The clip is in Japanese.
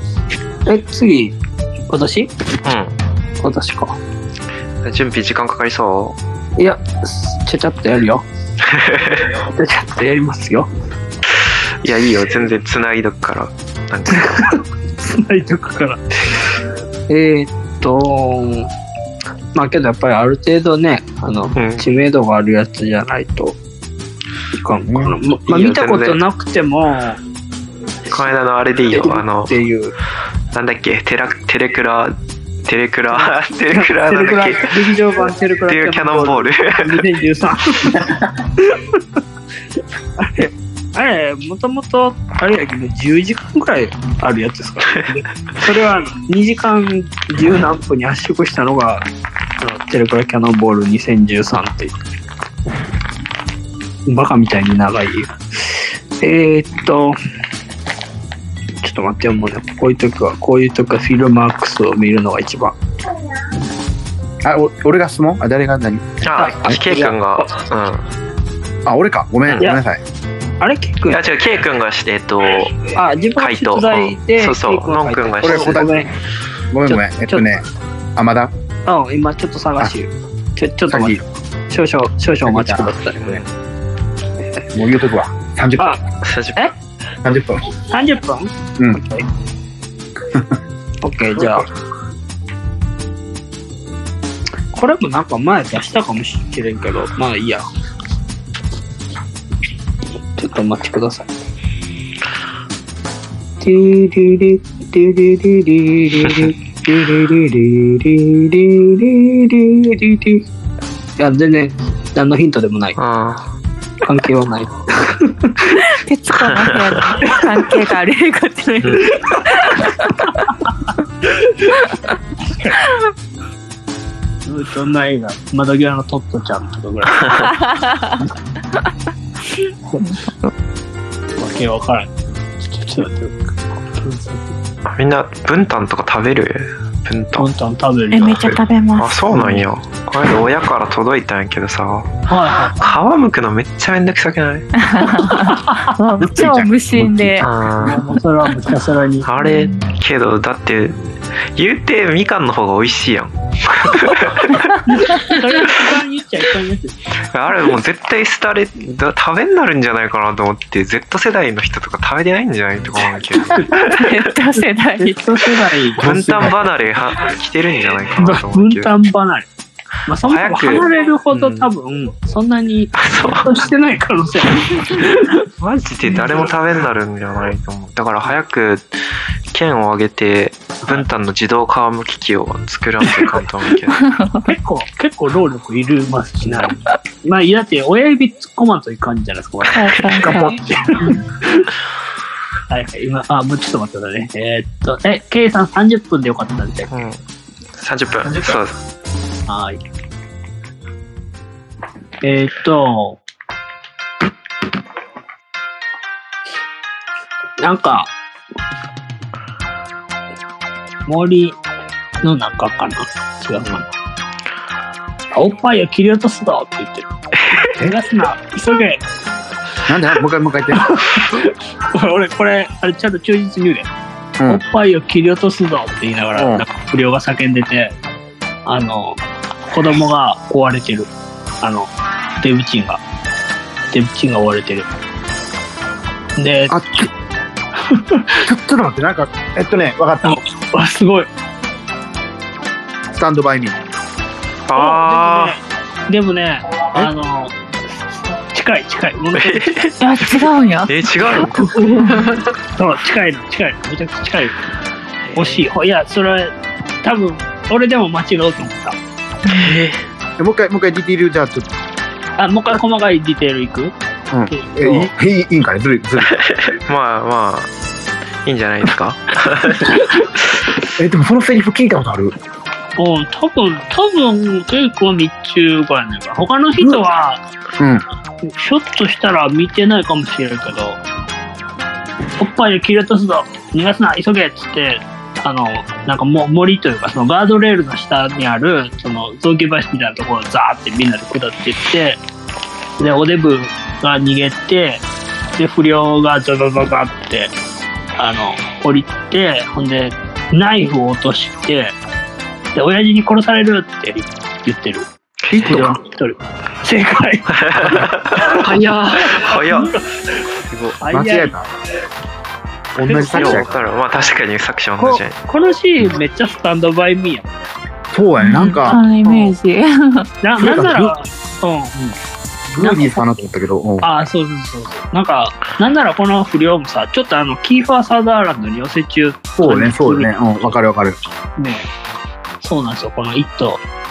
え、次、今年う今年か。ん。準備時間かかりそいや、ちゃちゃっとやる よ。ちゃちゃっとやりますよ。ういや、いいよ。全然繋いどくから。なんか、ないとこから。えーっと、まあけどやっぱりある程度ね、あの、うん。知名度があるやつじゃないといかんかな。ままあいいよ見たことなくても、この間のあれでいいよ。あのって、いう。なんだっけ、テラ、テレクラ、テレク ラ、テレクラなんだっけ、っ劇場版テレクラていうキャノンボール。 2013 あれあれもともとあれやけど10時間ぐらいあるやつですから、ね、それは2時間10何分に圧縮したのがあのテレクラキャノンボール2013っていうバカみたいに長いえー、っとちょっと待ってよもうねこういう時はこういう時はフィルマークスを見るのが一番あ、お俺が質問あ、誰が何あ、ケイ君が、あ、俺か。ごめん、いごめんやなさい。あれ結うん。構あ、違う、ケイ君がして、えっと、あ、自分回答の出題うで、んそうそうケイ君が書いノン君がた出題これごめん。ごめん、ごめん。えっとね、あ、まだうん、今ちょっと探し、ちょ、ちょっと待って、先、少々、少々お待ちください。もう言うとくわ。30分。あ、久しぶ30分。 30分うんオッケ ーオッケー、じゃあ。これもなんか前出したかもしれんけど、まあいいや。ちょっとお待ちください。 トゥルルトゥルルルルルトゥルルルルルルルルいや、全然、何のヒントでもない。あ関係は ない。徹子の部屋に関係がある映画ってない どんな映画窓際のトットちゃんとかぐらい。わけわからん。ちょっと待ってよ。みんな、分担とか食べる分ト担。ントン食べるえよ。めっちゃ食べまあ、すそうなんや。これ親から届いたんやけどさ、は皮むくのめっちゃめんどくさくないもう超無 心でいはい。あもうそれはもうひたすらに。あれ、けど、だって、言うてみかんの方が美味しいや ん。それは一番言っちゃいかんやつ。あれもう絶対廃れ、だ食べになるんじゃないかなと思って、Z 世代の人とか食べてないんじゃないとか思う けど、 Zeta 世代ベッド世代。分担離れは来てるんじゃないかなと思うけど。分担離れ。まあ、そもそも早く離れるほどうん多分、そんなに そうしてない可能性ある。マジで誰も食べになるんじゃないと思う。だから早く県を挙げて、分担の自動皮むき機を作らんといかんと思うけど。結構、結構労力いるますしな。まあ、いやだって親指突っ込まんといかんじゃないですか、これ。はい頑張はっいて。はいはい、今、あ、もうちょっと待ってくださいね。えーっと、え、ケイさん30分でよかったんで。うん。30分。そうです。はーい。えーっと、なんか、森の中かな違うかなあおっぱいを切り落とすぞって言ってる。逃がすな急げなんで、もう一回、もう一回言っこれ俺これあれちゃんと忠実に言うで、うんお っぱいを切り落とすぞって言いながら、うんなんか不良が叫んでてあの子供が追われてるあのデブチンがデブチンが追われてるでて。あ、ちょ、ちょちょっと待って、なんか、えっとね、わかっあすごいた。スタンドバイミー。あでもねあの近い近いものすごくいや違うんやー。え、違うのそう近いの近いのめちゃくちゃ近いの惜しいほいやそれ多分俺でも間違うと思ったええもう一回、もう一回ディティール、じゃあ、ちょっと。あ、もう一回細かいディテールいくうんえっとえ、いいいい、いいんかねずるい、ずるい。ーまあまあ、いいんじゃないですか。え、でもそのセリフ聞いたことあるうん、多分、多分、結構日中ぐらいなんか。他の人は、うん。ひょっとしたら見てないかもしれんけど、おっぱいで切り落とすぞ逃がすな急げっつって、あの、なんかもう森というか、そのガードレールの下にある、その雑木橋みたいなところをザーってみんなで下っていって、で、おデブが逃げて、で、不良がザザザザって、あの、降りて、ほんで、ナイフを落として、で、親父に殺されるって言ってる。ヒッ不ト良か。の一人。正 解。早っ早っ。すごい。間違えた。同じ作よう者や分かからん。まあ確かに作者同こじやね。このシーンめっちゃスタンドバイミーやんら。そうやね。なんあか、のイメージ。なそうなだんなら、うん。グーニーズかなと思ったけど、うんああ、そうそうそうそう。なんか、なんならこの不良もさ、ちょっとあの、キーファー・サザーランドに寄せ中。そうね、そうね。うん、わかるわかる。ねそうなんですよ、この「イット!